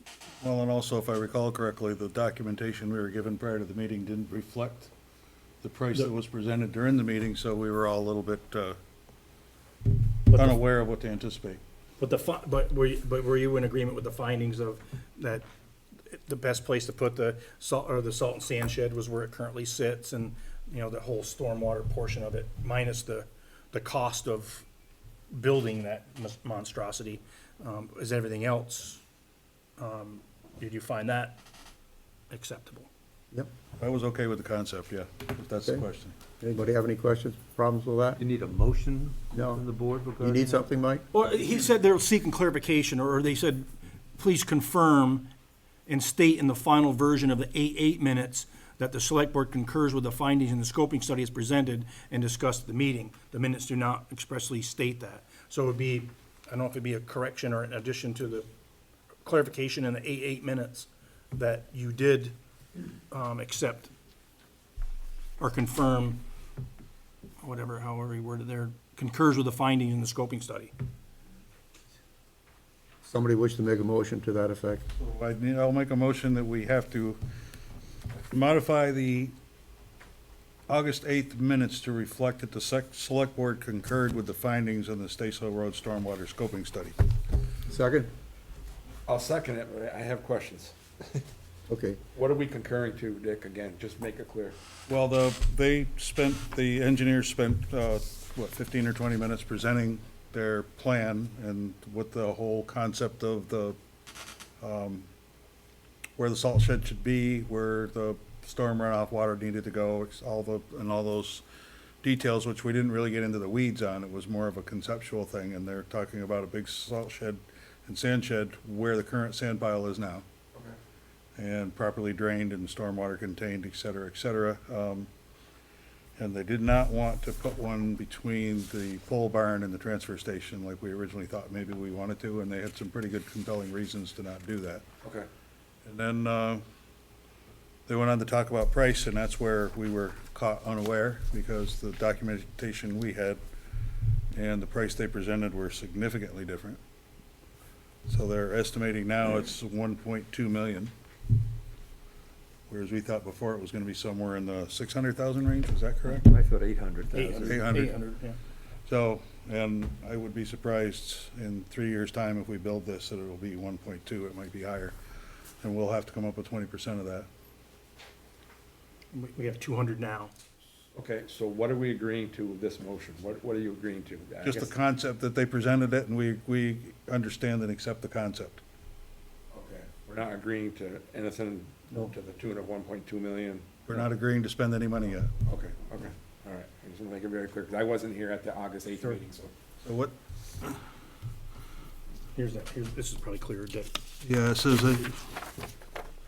Well, and also, if I recall correctly, the documentation we were given prior to the meeting didn't reflect the price that was presented during the meeting, so we were all a little bit uh, But the- unaware of what to anticipate. But the, fi- but were, you- but were you in agreement with the findings of that the best place to put the salt, or the salt and sand shed was where it currently sits and, you know, the whole stormwater portion of it, minus the, the cost of building that mon- monstrosity, um, is everything else, um, did you find that acceptable? Yep. I was okay with the concept, yeah, if that's the Okay. question. Anybody have any questions, problems with that? You need a motion No. from the board regarding? You need that? something, Mike? Well, uh, he said they're seeking clarification, or they said, please confirm and state in the final version of the eight, eight minutes that the select board concurs with the findings in the scoping study as presented and discussed at the meeting. The minutes do not expressly state that. So it would be, I don't know if it'd be a correction or an addition to the clarification in the eight, eight minutes that you did, um, accept or confirm, whatever, however you worded there, concurs with the findings in the scoping study. Somebody wish to make a motion to that effect? So I need, I'll make a motion that we have to modify the August 8th minutes to reflect that the sec- select board concurred with the findings in the Stacy Hill Road Stormwater Scoping Study. Second? I'll second it, but I have questions. Okay. What are we concurring to, Dick, again? Just make it clear. Well, the, they spent, the engineers spent, uh, what, 15 or 20 minutes presenting their plan and with the whole concept of the, um, where the salt shed should be, where the storm runoff water needed to go, it's all the, and all those details, which we didn't really get into the weeds on. It was more of a conceptual thing, and they're talking about a big salt shed and sand shed where the current sand pile is now and properly drained and stormwater contained, et cetera, et cetera. Um, And they did not want to put one between the pole barn and the transfer station like we originally thought maybe we wanted to, and they had some pretty good compelling reasons to not do that. Okay. And then, uh, they went on to talk about price, and that's where we were caught unaware, because the documentation we had and the price they presented were significantly different. So they're estimating now it's one point two million. Whereas we thought before it was gonna be somewhere in the six hundred thousand range, is that correct? I thought eight hundred Eight thousand. hundred. Eight hundred. Eight hundred, yeah. So, and I would be surprised in three years' time if we build this, that it'll be one point two, it might be higher. And we'll have to come up with twenty percent of that. We- We have two hundred now. Okay, so what are we agreeing to with this motion? What, what are you agreeing to? I Just the guess- concept that they presented it, and we, we understand and accept the concept. Okay, we're not agreeing to anything to the tune of one point two million? We're not agreeing to spend any money yet. Okay, okay, all right. I just want to make it very clear, because I wasn't here at the August eighth meeting, so. So what? Here's that, here's, this is probably clearer, Dick. Yeah, it says, that-